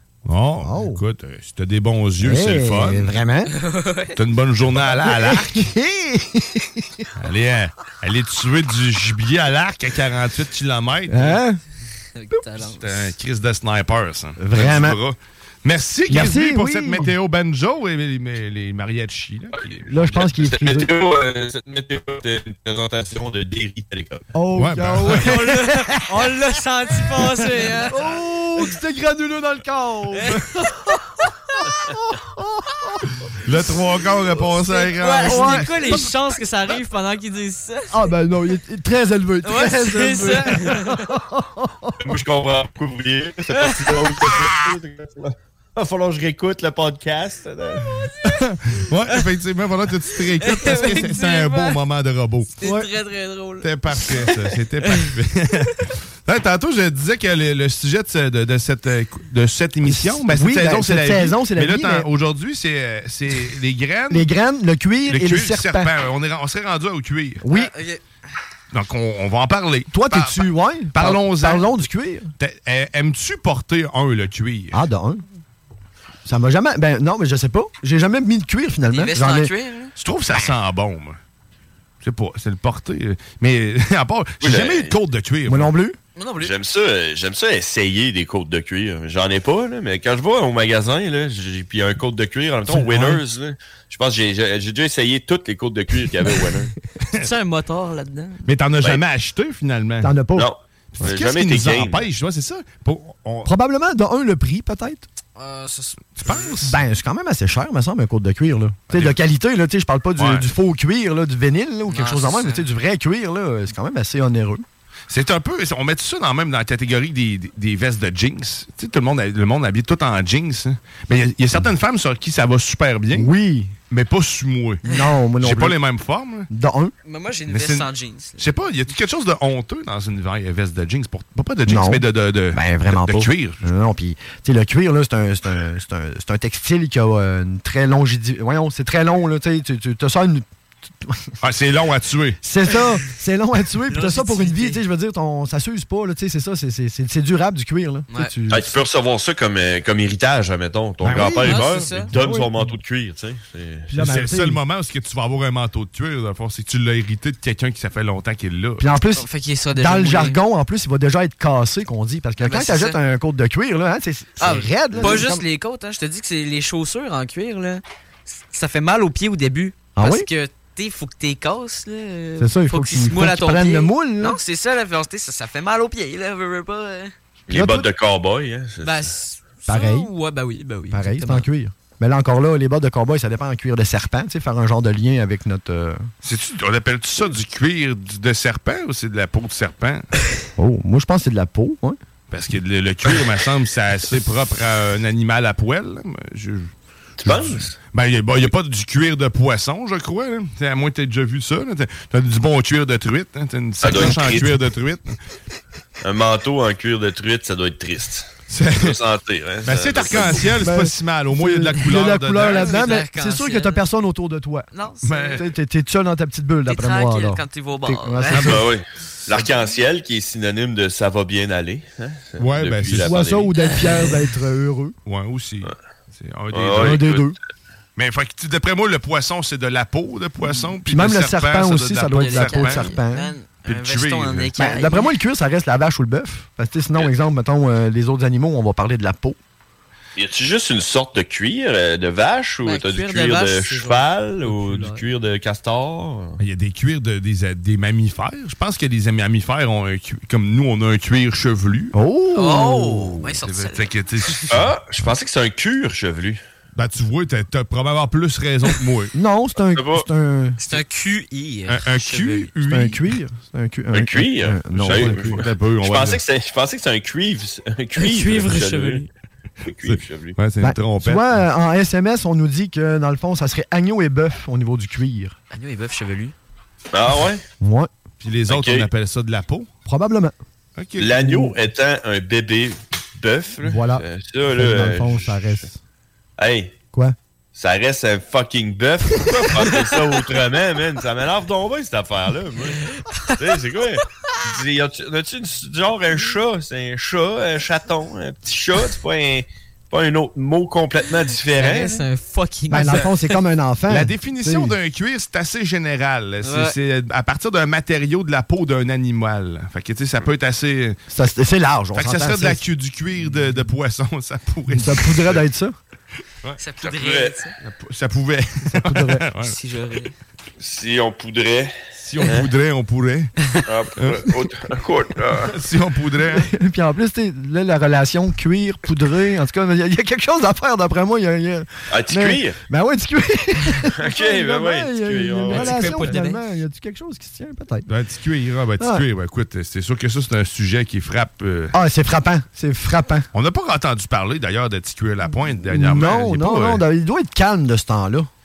Oh, écoute, euh, si t'as des bons yeux, c'est le Hey, fun. Eh, Vraiment? T'as une bonne journée à la- à l'arc. Allez, euh, allez tuer du gibier à l'arc à 48 km. Hein? C'est un Chris de sniper, ça. Vraiment. Du bras. Merci, Merci, Grisby, pour oui. cette météo banjo et les, les- les mariachis. Là, qui- Là, je pense qu'il est Cette frisé. météo, euh, cette météo était une présentation de Derry Telecom. Oh, Ouais, ben- yo, On l'a- On l'a senti passer, hein? Oh, c'était granuleux dans le corps! Le trois quarts a passé à Ouais, grand. c'est quoi les chances que ça arrive pendant qu'ils disent ça? Ah, ben non, il est très élevé. Très Ouais, c'est élevé. ça. Moi, je comprends pourquoi vous riez. C'est parti de drôle. Il va Ah, falloir que je réécoute le podcast. euh, Ouais, effectivement, voilà, tu te réécoutes parce que c'est- c'est un beau moment de robot. C'est très très drôle. C'était parfait, ça. C'était parfait. Ouais, Tantôt, je disais que le, le sujet de, ce- de- de cette, euh, de cette émission, ben, cette Oui, ben, saison, c'est cette la saison, vie. c'est la mais là, vie, t'en- mais- aujourd'hui, c'est euh, c'est les graines. Les graines, le cuir le et cuir, le le serpent. serpent. On, est, on serait rendu au cuir. Oui. Donc, on, on va en parler. Toi, Par- t'es-tu, ouais? par- Parlons-en. Parlons du cuir. T'es- euh, Aimes-tu porter un, le cuir? Ah, d'un. Ça m'a jamais. Ben non, mais je sais pas. J'ai jamais mis de cuir finalement. J'en ai- Je trouve que ça sent bon, moi. Je sais pas, c'est le porter. euh, Mais à part, j'ai Oui, jamais ben- eu de côte de cuir. Moi non plus. J'aime ça, euh, j'aime ça essayer des côtes de cuir. J'en ai pas, là, mais quand je vais au magasin, là, j'ai- puis il y a un côte de cuir, en même temps, Ouais. Winners, là, je pense que j'ai- j'ai j'ai déjà essayé toutes les côtes de cuir qu'il y avait au Winners. C'est un moteur là-dedans. Mais t'en as Ben- jamais acheté, finalement. T'en as pas. Non. Qu'est-ce J'ai jamais qui été nous game. empêche, tu vois, c'est ça? Pour- on- Probablement, de un, le prix, peut-être. Euh, tu penses? Ben, Ben, c'est quand même assez cher, me semble, un cours de cuir, là. Tu sais, de qualité, là, tu sais, je parle pas du, Ouais. du faux cuir, là, du vinyle, là, ou quelque Non, chose en c'est même, mais tu sais, du vrai cuir, là, c'est quand même assez onéreux. C'est un peu. On met tout ça dans, même dans la catégorie des, des- des vestes de jeans. Tu sais, tout le monde, le monde habille tout en jeans. hein. Mais il y a- il y, a certaines femmes sur qui ça va super bien. Oui. Mais pas sur moi. Non, moi non J'ai pas plus. les mêmes formes. là. De un. Mais moi, j'ai une Mais c'est veste une- en jeans. Je sais pas, il y a quelque chose de honteux dans une ve- veste de jeans. Pour, pas- pas de jeans, Non. mais de, de, de- Ben, vraiment de- de pas. cuir. Non, non, puis, tu sais, le cuir, là, c'est un, c'est un- c'est un- c'est un textile qui a euh, une très longue. Voyons, c'est très long, là, tu sais, tu- tu as ça une. Ah, c'est long à tuer. C'est ça, c'est long à tuer, puis t'as ça pour une vie, tu sais, je veux dire, ton, ça s'use pas, là, tu sais, c'est ça, c'est- c'est c'est- c'est durable du cuir, là. Tu sais, tu- Ah, tu peux recevoir ça comme, euh, comme héritage, admettons. Ton Ben oui, grand-père il ah, meurt, c'est ça. il te donne Ah oui. son manteau de cuir, tu sais. C'est- Puis là, ben, c'est le tu sais, seul il- moment où est-ce que tu vas avoir un manteau de cuir, dans le fond, c'est que tu l'as hérité de quelqu'un qui ça fait longtemps qu'il est là. Puis en plus, déjà dans le mouillé. jargon, en plus, il va déjà être cassé, qu'on dit. Parce que ben, quand c'est tu achètes ça. Ah, un côte de cuir, là, hein, c'est c'est raide. là, Pas c'est juste comme- les côtes, hein. je te dis que c'est les chaussures en cuir. Là. C- Ça fait mal aux pieds au début. Ah parce oui? que t'es- faut que t'es casses. là. C'est ça, il faut qu'ils qu'il- se faut moulent à qu'ils ton prennent pied. le moule, là. Non, c'est ça la vérité, ça, ça fait mal aux pieds. Là. veux, veux pas, euh. Les bottes de cowboy, hein. c'est- Ben, c- Pareil. ça, ouais, ben oui, ben oui. Pareil, c'est exactement. en cuir. Mais là encore là, les bottes de cowboy, ça dépend en cuir de serpent, tu sais, faire un genre de lien avec notre. euh, C'est-tu- on appelle-tu ça du cuir du- de serpent ou c'est de la peau de serpent? Oh, moi, je pense que c'est de la peau. hein. Parce que le, le cuir, me semble, c'est assez propre à un animal à poil. là. Mais Je, tu penses? Ben, il n'y a, bon, y a pas du cuir de poisson, je crois. là. T'sais, À moins que tu aies déjà vu ça. Tu as du bon cuir de truite. hein. T'as une Ça doit sacoche être en triste. cuir de truite. Un manteau en cuir de truite, ça doit être triste. C'est sentir, hein? Ben, Ça- c'est arc-en-ciel, c'est Ben, pas si mal. Au moins, il y a de la Il y couleur. a de la dedans. couleur là-dedans, mais c'est sûr que t'as personne autour de toi. Non, c'est. T'es- T'es t'es seul dans ta petite bulle, d'après moi. tranquille alors. quand tu vas au bar. T'es- ouais, c'est Ah, ça. ben oui. L'arc-en-ciel qui est synonyme de ça va bien aller. Hein? Ouais, ben, Depuis c'est la Soit ça pandémie. ou d'être fier d'être heureux. Ouais, aussi. C'est un des Ah, deux. Un des deux. Mais fait que, tu- d'après moi, le poisson, c'est de la peau de poisson. Puis Puis, Mm. même le serpent, aussi, ça doit être de la peau de serpent. Puis le cuir. là. Ben, D'après moi, le cuir, ça reste la vache ou le bœuf. Parce que tu sais, sinon, exemple, mettons, euh, les autres animaux, on va parler de la peau. Y a-tu juste une sorte de cuir euh, de vache ou Ben, t'as du cuir de cuir de, vache, c'est cheval ou du cuir de castor? Il y a des cuirs de, des, euh, des mammifères. Je pense que les mammifères ont un cuir. Comme nous, on a un cuir chevelu. Oh! Oh! Ouais, Ça sorti veut- celle-là. fait que, tu sais, Ah, je pensais que c'est un cuir chevelu. ben, tu vois, t'as t'as probablement plus raison que moi. Non, c'est un. C'est un. C'est un QI. Un, un cuir. C'est un cuir. C'est un cuir. Un cuir? un- non, Je- pas un cuir. Attends un peu, on Je va- pensais que c'est- je pensais que c'était un cuivre. Un cuivre, cuivre chevelu. chevelu. Un cuivre chevelu. Ouais, c'est une Ben, Tu trompette. vois, euh, en SMS, on nous dit que dans le fond, ça serait agneau et bœuf au niveau du cuir. Agneau et bœuf chevelu. Ah ouais? Ouais. Puis les autres, on appelle ça de la peau. Probablement. L'agneau étant un bébé bœuf. là, Voilà. euh, Dans ça, là, le euh, fond, ça reste. hey, Quoi? ça reste un fucking bœuf. Pourquoi penser ça autrement, man? Ça m'énerve tomber, cette affaire-là. moi. Tu sais, c'est quoi? Tu dis, y a-tu- y a-tu une- genre un chat? C'est un chat, un chaton, un petit chat. C'est pas un, pas un autre mot complètement différent. C'est un fucking. Ben, dans le fond, c'est comme un enfant. La définition Tu sais. d'un cuir, c'est assez général. C'est- Ouais. C'est euh, à partir d'un matériau de la peau d'un animal. Fait que, tu sais, ça peut être assez. Ça, c'est c'est large. on Fait que ça s'entend, serait de la c'est- cu- du cuir de, de poisson. Ça pourrait. Ça poudrait d'être ça. Ça poudrait. Ça pouvait. Ouais. Si j'aurais. Si on poudrait. Si on voudrait, on pourrait. Ah, pour- autre- écoute, ah. si on poudrait. hein. Puis en plus, tu sais, là, la relation cuir, poudré, en tout cas, il y, a- il y a quelque chose à faire d'après moi. il Y a, il y a- Un petit Mais- Ah, cuir? Ben ouais, du cuir. Ok, ben ouais, un il y petit a- il y a cuir. une ouais. relation, finalement. Y a-tu quelque chose qui se tient, peut-être? Un petit cuir, ah, ben, petit Ah. cuir. Ben, écoute, c'est sûr que ça, c'est un sujet qui frappe. euh, Ah, c'est frappant. C'est frappant. On n'a pas entendu parler, d'ailleurs, de petit cuir à la pointe dernièrement. non, Il est non, pas, euh, Oh non. Il doit être calme de ce temps-là.